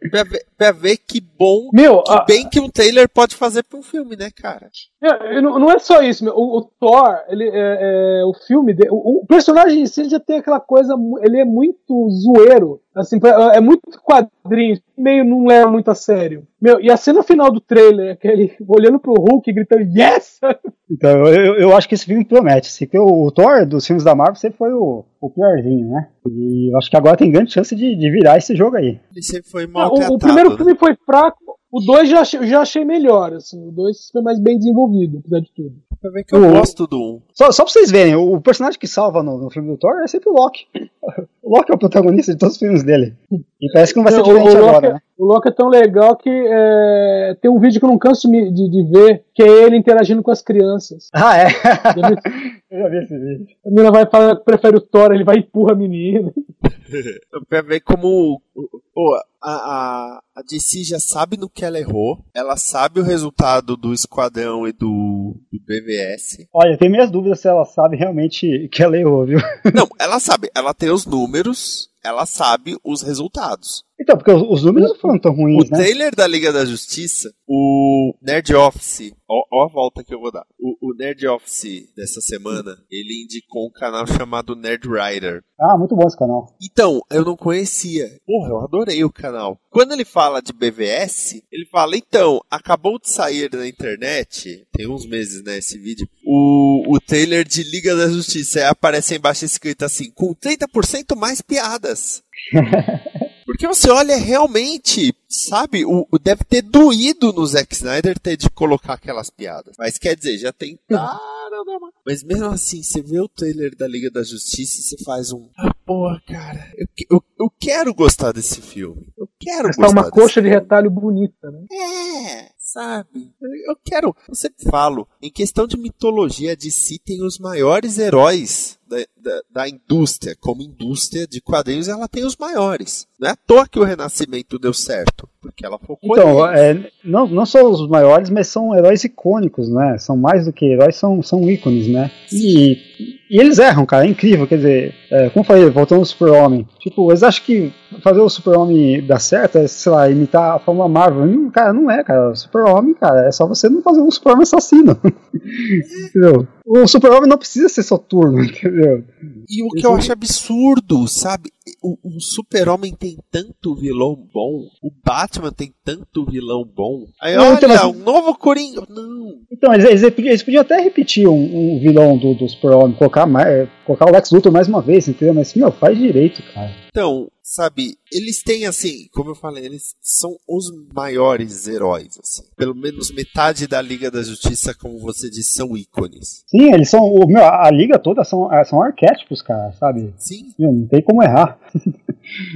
Pra ver, pra ver que bom, Meu, que a- bem que um trailer pode fazer pra um filme, né, cara? É, não não é só isso, meu. O, o Thor, ele é, é, o filme, de- o, o personagem em si já tem aquela coisa, ele é muito zoeiro, assim, pra- é muito quadrinho, meio não leva muito a sério. Meu, e a cena final do trailer, aquele olhando pro Hulk e gritando yes! Então, eu, eu- acho que esse filme promete. Assim, que o, o Thor dos filmes da Marvel sempre foi o, o piorzinho, né? E eu acho que agora tem grande chance de, de virar esse jogo aí. Ele sempre foi maltratado. o, o primeiro né? filme foi fraco, o 2 já, já achei melhor, assim, o 2 foi mais bem desenvolvido, apesar de tudo. Pra ver que eu O- gosto do 1. Só, só pra vocês verem, o, o personagem que salva no, no filme do Thor é sempre o Loki. O Loki é o protagonista de todos os filmes dele. E parece que não vai ser diferente o, agora, né? o Loki é tão legal que é, tem um vídeo que eu não canso de, de- de ver, que é ele interagindo com as crianças. Ah, é? Eu já vi esse vídeo. A menina vai falar que prefere o Thor, ele vai e empurra a menina. Pra ver como pô, a, a, a DC já sabe no que ela errou, ela sabe o resultado do Esquadrão e do, do BVS. Olha, eu tenho minhas dúvidas se ela sabe realmente que ela errou, viu? Não, ela sabe, ela tem os números, ela sabe os resultados. Então, porque os, os números não foram tão O ruins, né? trailer da Liga da Justiça, o Nerd Office, ó, ó a volta que eu vou dar. O, o Nerd Office dessa semana, ele indicou um canal chamado Nerd Writer. Ah, muito bom esse canal. Então, eu não conhecia. Porra, eu adorei o canal. Quando ele fala de BVS, ele fala: então, acabou de sair na internet, tem uns meses, né, esse vídeo, o, o trailer de Liga da Justiça. Aí aparece embaixo escrito assim: com 30% mais piadas. Porque você olha realmente, sabe, o, o- deve ter doído no Zack Snyder ter de colocar aquelas piadas. Mas quer dizer, já tentaram. uma- Mas mesmo assim, você vê o trailer da Liga da Justiça e você faz um. Ah, porra, cara, eu, eu, eu quero gostar desse filme. Eu quero é gostar uma desse coxa de retalho bonita, né? É, sabe? Eu quero. Eu sempre falo, em questão de mitologia, a DC tem os maiores heróis da, da, da indústria. Como indústria de quadrinhos, ela tem os maiores. Não é à toa que o Renascimento deu certo. Porque ela focou Então, é, não, não só os maiores, mas são heróis icônicos, né? São mais do que heróis, são, são ícones, né? E, e eles erram, cara, é incrível. Quer dizer, é, como eu falei, voltando ao Super-Homem. Tipo, eles acham que fazer o Super-Homem dar certo é, sei lá, imitar a Fórmula Marvel. Hum, cara, não é, cara. Super-Homem, cara, é só você não fazer um Super-Homem assassino. entendeu? O Super-Homem não precisa ser soturno, entendeu? E o que eu acho absurdo, sabe? O, o Super-Homem tem tanto vilão bom, o Batman tem tanto vilão bom. Aí Não, olha, então, mas- um novo Coringa. Não. Então, eles, eles, eles podiam até repetir um, um vilão do, do Super-Homem, colocar, mais- colocar o Lex Luthor mais uma vez, entendeu? Mas, meu, faz direito, cara. Então, sabe, eles têm assim, como eu falei, eles são os maiores heróis, assim. Pelo menos metade da Liga da Justiça, como você disse, são ícones. Sim, eles são. O, meu, a liga toda são, ah, são arquétipos, cara, sabe? Sim. Meu, não tem como errar.